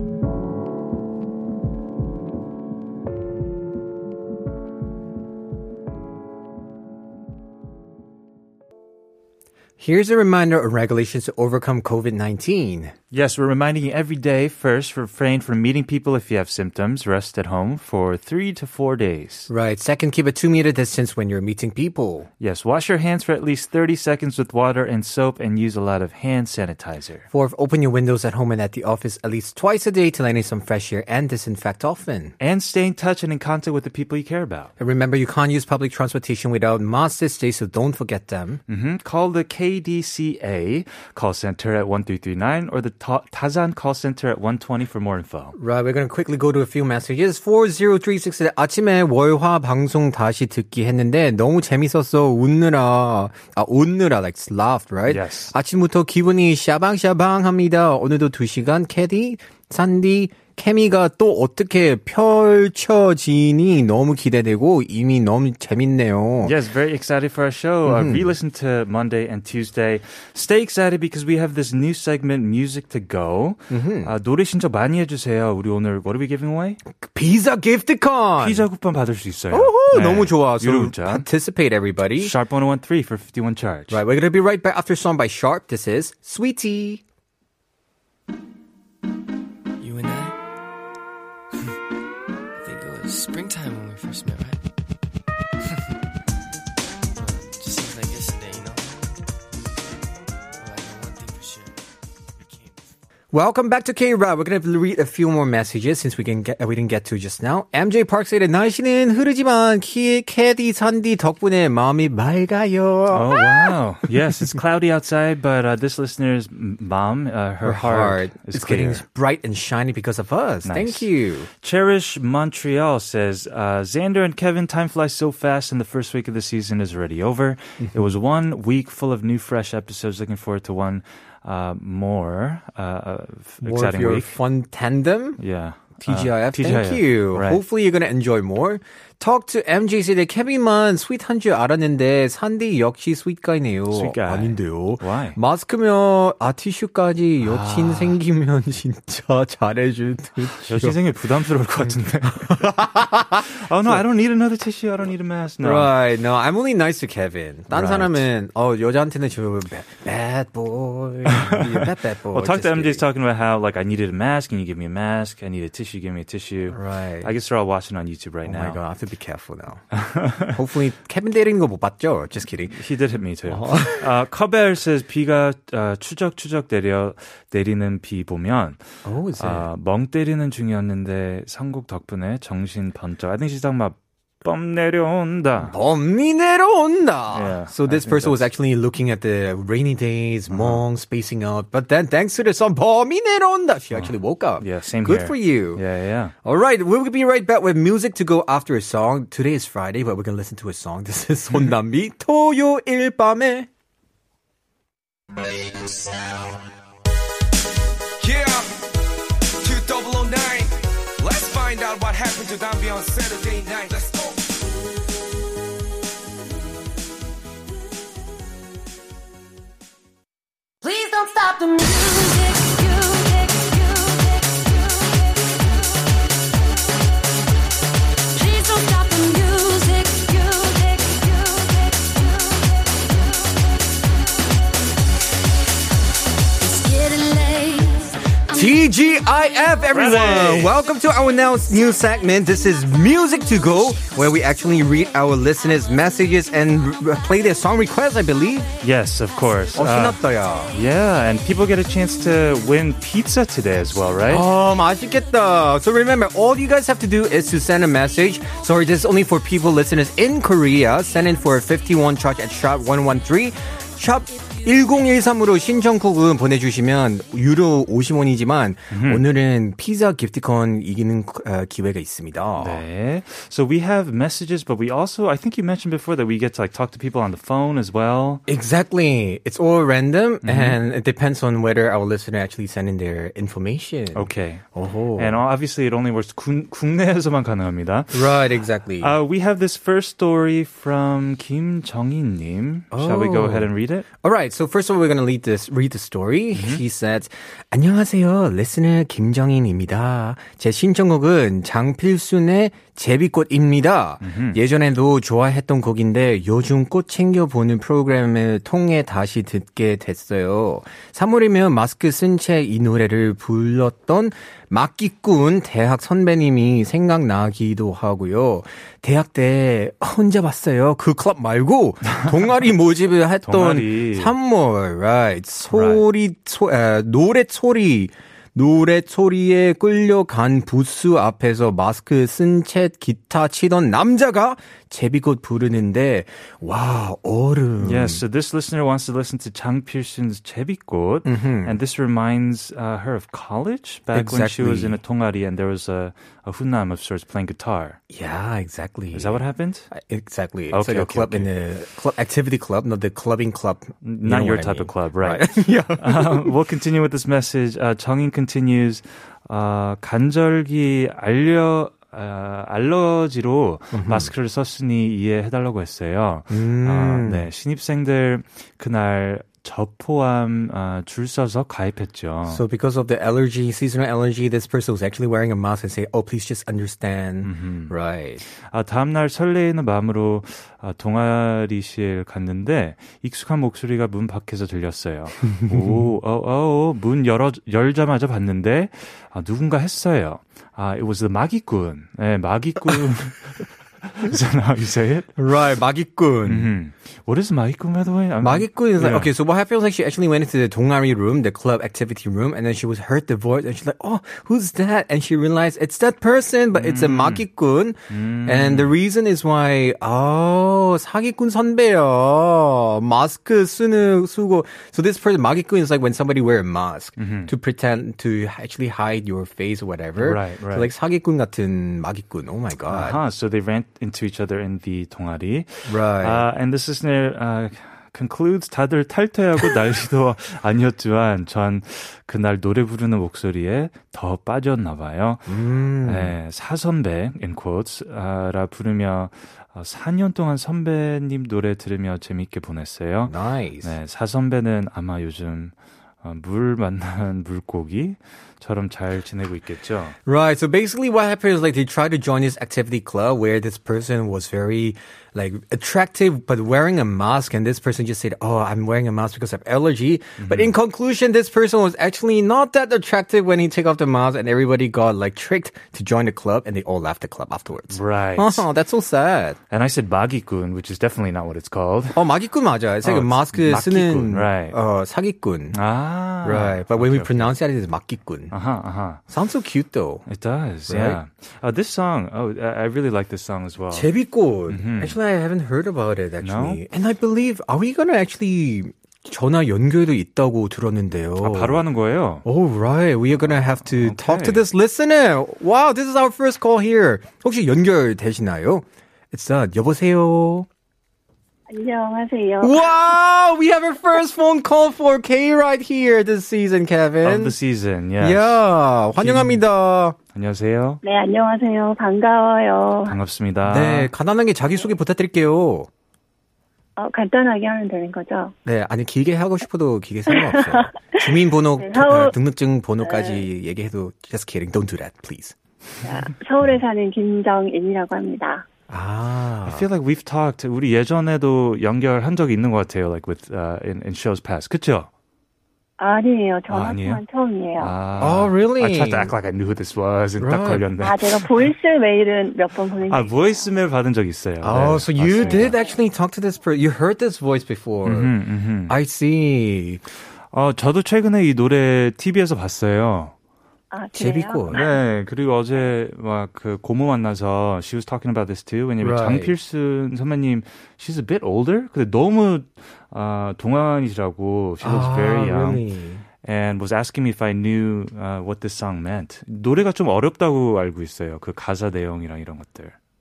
Here's a reminder of regulations to overcome COVID 19. Yes, we're reminding you every day first, refrain from meeting people if you have symptoms, rest at home for three to four days. Right, second, keep a two meter distance when you're meeting people. Yes, wash your hands for at least 30 seconds with water and soap and use a lot of hand sanitizer. Fourth, open your windows at home and at the office at least twice a day to let in some fresh air and disinfect often. And stay in touch and in contact with the people you care about. And remember, you can't use public transportation without masks this day, so don't forget them. hmm Call the KDCA call center at 1339 or the Ta- Tazan call center at 120 for more info. Right, we're going to quickly go to a few messages. 4036에 아침에 월화 방송 다시 듣기 했는데 너무 재밌었어. 웃느라. 아, 웃느라. Like, laughed, right? Yes. 아침부터 기분이 샤방샤방합니다. 오늘도 2시간 캐디, 산디, 케미가 또 어떻게 펼쳐지니 너무 기대되고 이미 너무 재밌네요. Yes, very excited for our show. Uh, Mm-hmm. re-listen to Monday and Tuesday. Stay excited because we have this new segment, Music to Go. Mm-hmm. 아, 노래 신청 많이 해주세요. 우리 오늘 what are we giving away? 비자 기프트콘. 피자 쿠폰 받을 수 있어요. 오호, 너무 좋아. 네. 유료 So 문자. participate everybody. Sharp 1013 for 51 charge. Right, we're going to be right back after song by Sharp. This is Sweetie. You and I? I think it was springtime when we first met, right? Just seems like yesterday, you know? Well, I know one thing for sure. We came this far. Welcome back to K-Rod. We're going to read a few more messages since we can get we didn't get to just now. MJ Park said, 날씨는 흐르지만 키 캐디 산디 덕분에 마음이 맑아요. Oh wow! yes, it's cloudy outside, but uh, this listener's m- mom, uh, her, heart, is It's clear. getting bright and shiny because of us. Thank Nice. you. Cherish Montreal says, uh, Xander and Kevin, time flies so fast, and the first week of the season is already over. Mm-hmm. It was one week full of new, fresh episodes. Looking forward to one uh, more uh, uh, f- More of exciting your week. fun tandem. yeah. Uh, TGIF. Thank TGIF, you. Right. Hopefully you're gonna enjoy more. Talk to MJ 세대 케빈만 스윗한 줄 알았는데 산디 역시 스윗가이네요. Sweet guy. 아닌데요. Why? 마스크며 아티슈까지 여친 생기면 진짜 잘해줄 듯. 여신생이 부담스러울 것 같은데. oh no, I don't need another tissue. I don't need a mask. No. Right, no, I'm only nice to Kevin. 딴 Right. 사람은 어 여자한테는 저 bad, bad boy, you're bad bad boy. Well, 어, talk to Just MJ's kidding. talking about how like I needed a mask and you give me a mask. I need a tissue, give me a tissue. Right. I guess they're all watching on YouTube right Oh now. my god, I have to be careful now. Hopefully, 케빈 때리는 거 못 봤죠? Just kidding. He did hit me too. Uh-huh. Uh, Cabell says 비가 uh, 추적 추적 내려 내리는 비 보면 Oh, is it? uh, 멍 때리는 중이었는데 선곡 덕분에 정신 번쩍. I think she's talking about 뻔 내려온다. 범이 내려온다. Yeah, Uh-huh. so this I think person was actually looking at the rainy days, mong, spacing out. But then thanks to the song 범이 내려온다, she actually woke up. Uh-huh. Yeah, same Good here. for you. Yeah, yeah. All right, we'll be right back with music to go after a song. Today is Friday, but we're going to listen to a song. This is 손담비 토요일 밤에 Yeah, 2009. Let's find out what happened to Dambi on Saturday night. Let's go. Please don't stop the music. music, music, music. Please don't stop the music, music, music, music. It's getting late. TGIF TGIF, everyone! Right. Welcome to our now new segment. This is Music to Go, where we actually read our listeners' messages and r- r- play their song requests, I believe. Yes, of course. Oh, Uh, 신났다야. yeah, and people get a chance to win pizza today as well, right? Oh, 맛있겠다. So remember, all you guys have to do is to send a message. Sorry, this is only for people listeners in Korea. Send in for 51 charge at shop 113. 샵 1013으로 신청곡은 보내주시면 유료 50원이지만 오늘은 피자 기프티콘 이기는 어, 기회가 있습니다. 네. So we have messages, but we also, I think you mentioned before that we get to like talk to people on the phone as well. Exactly. It's all random Mm-hmm. and it depends on whether our listener actually send in their information. Okay. Oh. And obviously it only works 군- 국내에서만 가능합니다. Right, exactly. Uh, we have this first story from Kim Jongin 님. Shall we go Oh. ahead and read it? All right. So first of all, we're gonna read this. Read the story. He says, "안녕하세요, 리스너 김정인입니다. 제 신청곡은 장필순의 제비꽃입니다. 예전에도 좋아했던 곡인데 요즘 꽃 챙겨 보는 프로그램을 통해 다시 듣게 됐어요. 3월이면 마스크 쓴 채 이 노래를 불렀던 막기꾼 대학 선배님이 생각나기도 하고요. 대학 때 혼자 봤어요. 그 클럽 말고 동아리 모집을 했던 동아리. 3월, right. 소리, 소, 에, 노래 소리. 노래 소리에 끌려간 부스 앞에서 마스크 쓴 채 기타 치던 남자가 제비꽃 부르는데, 와, 얼음. Yes, so this listener wants to listen to Chang Pearson's Chebikot, Mm-hmm. and this reminds uh, her of college back when she was in a tongari and there was a, a hunnam of sorts playing guitar. Yeah, exactly. Is that what happened? Exactly. it's Okay, like a okay, club in a club activity club, not the clubbing club. You Not know your what I type of mean. club, right? yeah. um, we'll continue with this message. Uh, 정인 continues. 어, 간절기 알려 어, 알러지로 마스크를 썼으니 이해해달라고 했어요. 어, 네, 신입생들 그날 저 포함 어, 줄 서서 가입했죠. So because of the allergy, seasonal allergy, this person was actually wearing a mask and say, "Oh, please just understand." Right. 아, 다음날 설레이는 마음으로 아, 동아리실 갔는데 익숙한 목소리가 문 밖에서 들렸어요. 오, 어, 어, 어, 문 열어, 열자마자 봤는데 아, 누군가 했어요. 아, it was the 마기꾼. 네, 마기꾼. Is that how you say it? Right. 마기꾼. Hmm. What is 마기꾼 by the way? I'm- 마기꾼 is like Yeah. okay. So what happened was like she actually went into the 동아리 room, the club activity room, and then she was heard the voice, and she's like, "Oh, who's that?" And she realized it's that person, but it's a Mm. 마기꾼, and the reason is why oh 사기꾼 선배요 마스크 쓰는 쓰고. So this person 마기꾼 is like when somebody wear a mask Mm-hmm. to pretend to actually hide your face or whatever. Right, So right. like 사기꾼 같은 마기꾼. Oh my god. Uh-huh. So they ran into each other in the 동아리. Right. Uh, and this listener uh, concludes 다들 탈퇴하고 날씨도 아니었지만 전 그날 노래 부르는 목소리에 더 빠졌나 봐요. 네, 사선배 in quotes 아, 라 부르며 어, 4년 동안 선배님 노래 들으며 재밌게 보냈어요. Nice. 네, 사선배는 아마 요즘 어, 물 만난 물고기처럼 잘 지내고 있겠죠. Right. So basically, what happened is like they tried to join this activity club where this person was very like attractive, but wearing a mask, and this person just said, "Oh, I'm wearing a mask because I have allergy." Mm-hmm. But in conclusion, this person was actually not that attractive when he took off the mask, and everybody got like tricked to join the club, and they all left the club afterwards. Right. Oh, that's so sad. And I said 마기꾼, which is definitely not what it's called. 어 마기꾼 맞아. It's like Oh, a it's mask 막기꾼, 쓰는 right. 어 사기꾼. Ah. Right. But when we pronounce it, it's 막기꾼. Uh-huh, uh-huh. Sounds so cute though. It does, yeah. Right? Uh, this song, oh, I I really like this song as well. 제비꽃. 아. Actually, I haven't heard about it actually. And I believe are we gonna actually 전화 연결도 있다고 들었는데요. 아, 바로 하는 거예요. Oh right, we are gonna have to talk to Okay. this listener. Wow, this is our first call here. 혹시 연결되시나요? It's uh, 여보세요. 안녕하세요. Wow, we have our first phone call for K right here this season, Of Kevin. the season, yeah. yeah, 환영합니다. 안녕하세요. 네, 안녕하세요. 반가워요. 반갑습니다. 네, 간단하게 자기소개 부탁드릴게요. 어, 간단하게 하면 되는 거죠? 네, 아니 길게 하고 싶어도 길게 상관없어요. 주민번호 네, 두- 서울- 어, 등록증 번호까지 얘기해도 just kidding, don't do that, please. 네. 서울에 사는 김정인이라고 합니다. I 아, feel like we've talked. 우리 예전에도 연결한 적이 있는 것 같아요, like with uh, in, in shows past. 그쵸? 아니에요. 아, 전화 아니에요? 통화 처음이에요. 아. Ah, Oh, really? I tried to act like I knew who this was, and 딱 Right. 걸렸네. 아, 제가 보이스 메일은 몇 번 보냈는데 아, 보이스메일 받은 적 있어요. 네, Oh, so you 맞습니다. did actually talk to this person. You heard this voice before. I see. 어, 저도 최근에 이 노래 TV에서 봤어요. 아, 그래요? 재밌고. 네, 그리고 어제 막 그 고모 만나서 she was talking about this too. 왜냐면 Right. 장필순 선배님 she's a bit older. 근데 너무 아, 동안이시라고 she 아, looks very young and was asking me if I knew uh, what this song meant. 노래가 좀 어렵다고 알고 있어요. 그 가사 내용이랑 이런 것들.